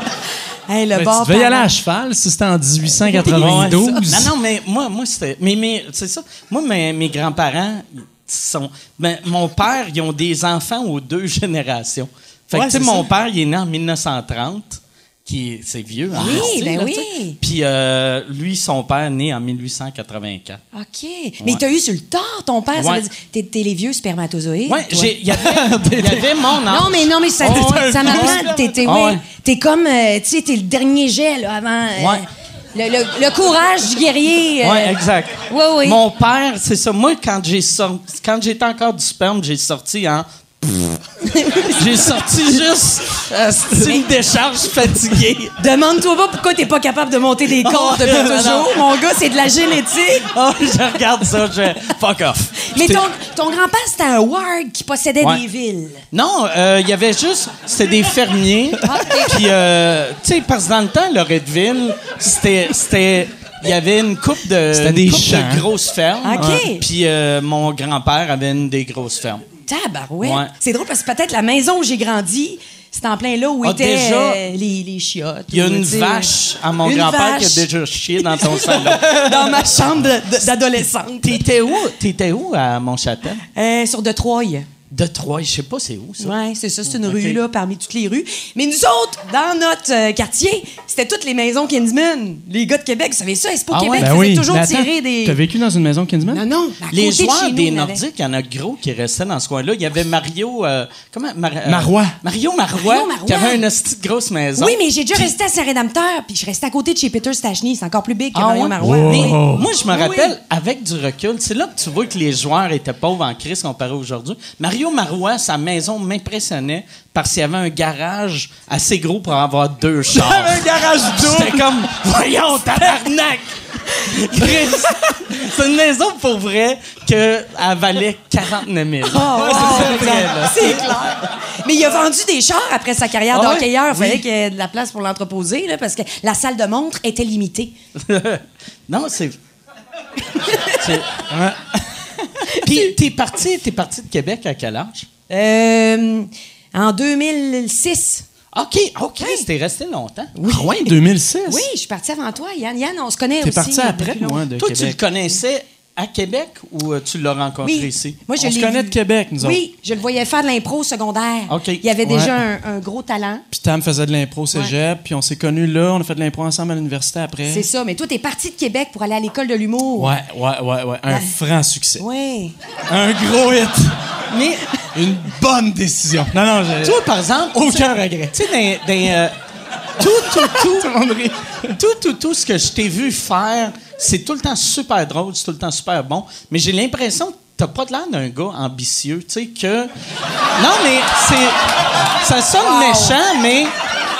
Hey, le Ben, bord tu devais y aller parent. à cheval si c'était en Ouais, 1892. ça. Non, non, mais moi, moi c'était. Mais, mais c'est ça. Moi, mes, mes grands-parents ils sont. ben, mon père, ils ont des enfants aux deux générations. Fait que, Ouais, tu sais, c'est mon ça. père, il est né en 1930, qui est- c'est vieux. en Oui, Christie, ben là, oui. tu sais. Puis, euh, lui, son père, né en 1884. OK. Mais t'as eu sur le tard, ton père. Ça Ouais. veut dire, t'es, t'es les vieux supermatozoïdes. Ouais, toi. j'ai- il y avait, il y avait mon âge. Non, mais non, mais ça, Oh, ouais. ça m'apprend. T'es, t'es, Ah, oui. ouais. T'es comme, euh, tu sais, t'es le dernier jet, là, avant. euh, Ouais. le, le- le courage du guerrier. euh, Ouais, exact. Oui, oui. Mon père, c'est ça. Moi, quand j'ai sorti, quand j'étais encore du sperme, j'ai sorti en. j'ai sorti juste euh, c'est une décharge fatiguée. Demande-toi pas pourquoi t'es pas capable de monter des cordes depuis non, non. toujours. Mon gars, c'est de la génétique. Oh, je regarde ça, je fuck off. Mais ton, ton grand-père, c'était un ward qui possédait Ouais. des villes. Non, euh, il y avait juste, c'était des fermiers. Ah, Puis, euh, tu sais, parce que dans le temps, Loretteville, c'était, c'était, il y avait une coupe de, C'était une des coupe de champs. grosses fermes. OK. Ouais. Puis euh, mon grand-père avait une des grosses fermes. Tabarouette. Ouais. C'est drôle parce que peut-être la maison où j'ai grandi, c'est en plein là où Ah, étaient déjà, euh, les, les chiottes. Il y a ou, une tu sais, vache à mon une grand-père qui a vache déjà chié dans ton salon. Dans ma chambre de- de- d'adolescente. T'étais où? T'étais où à Montchâtel? Euh, sur de Troyes. De Troyes, je sais pas c'est où ça. Mm, Oui, c'est ça, c'est une Ok. rue là parmi toutes les rues. Mais nous autres, dans notre euh, quartier, c'était toutes les maisons Kinsman. Les gars de Québec, vous savez ça, c'est pas Ah ouais? Québec, Ben ils faisaient oui. toujours Mais attends, tirer des. T'as vécu dans une maison Kinsman? Non, non, à Les côté de joueurs chez nous, des on avait- Nordiques, il y en a gros qui restaient dans ce coin-là. Il y avait Mario. euh, comment? Mar- euh, Marois. Mario Marois. Mario Marois. Qui avait une petite grosse maison. Oui, mais j'ai déjà resté à Saint-Rédempteur, puis je restais à côté de chez Peter Stachny. C'est encore plus big que Ah Mario ouais? Ah Marois. Mais Mais- moi, je me Oui. rappelle, avec du recul, c'est là que tu vois que les joueurs étaient pauvres en crise comparé aujourd'hui. Mario Marois, sa maison m'impressionnait parce qu'il y avait un garage assez gros pour avoir deux chars. un garage double! C'était comme, voyons, tabarnak! Chris, c'est une maison pour vrai qu'elle valait 49 000. Ah, wow, c'est ça, vrai, là. c'est clair. Mais il a vendu des chars après sa carrière Ah ouais? d'hockeyeur. Il fallait Oui. qu'il y ait de la place pour l'entreposer, là, parce que la salle de montre était limitée. non, c'est. c'est- Puis, t'es parti, t'es parti de Québec à quel âge? Euh, en 2006. OK, OK, c'était resté longtemps. Oui. Ah ouais, 2006? Oui, je suis partie avant toi, Yann. Yann, on se connaît T'es aussi. parti après, depuis longtemps. moi, de Toi, tu le Québec. connaissais à Québec ou euh, tu l'as rencontré Oui. ici? Moi, je On se l'ai connaît vu. de Québec, nous Oui, je le voyais faire de l'impro au secondaire. OK. Il y avait Ouais. déjà un, un gros talent. Puis Tam faisait de l'impro au cégep, puis on s'est connus là, on a fait de l'impro ensemble à l'université après. C'est ça, mais toi, t'es parti de Québec pour aller à l'école de l'humour. Ouais, ouais, ouais, ouais. Un Ouais. franc succès. Ouais. Un gros hit. Mais Une bonne décision. Non, non, j'ai... toi, par exemple... Aucun tu- regret. Tu sais, dans- dans, euh, tout, tout, tout, tout, tout, tout ce que je t'ai vu faire, c'est tout le temps super drôle, c'est tout le temps super bon, mais j'ai l'impression que t'as pas l'air d'un gars ambitieux, tu sais, que... Non, mais c'est... Ça sonne méchant, mais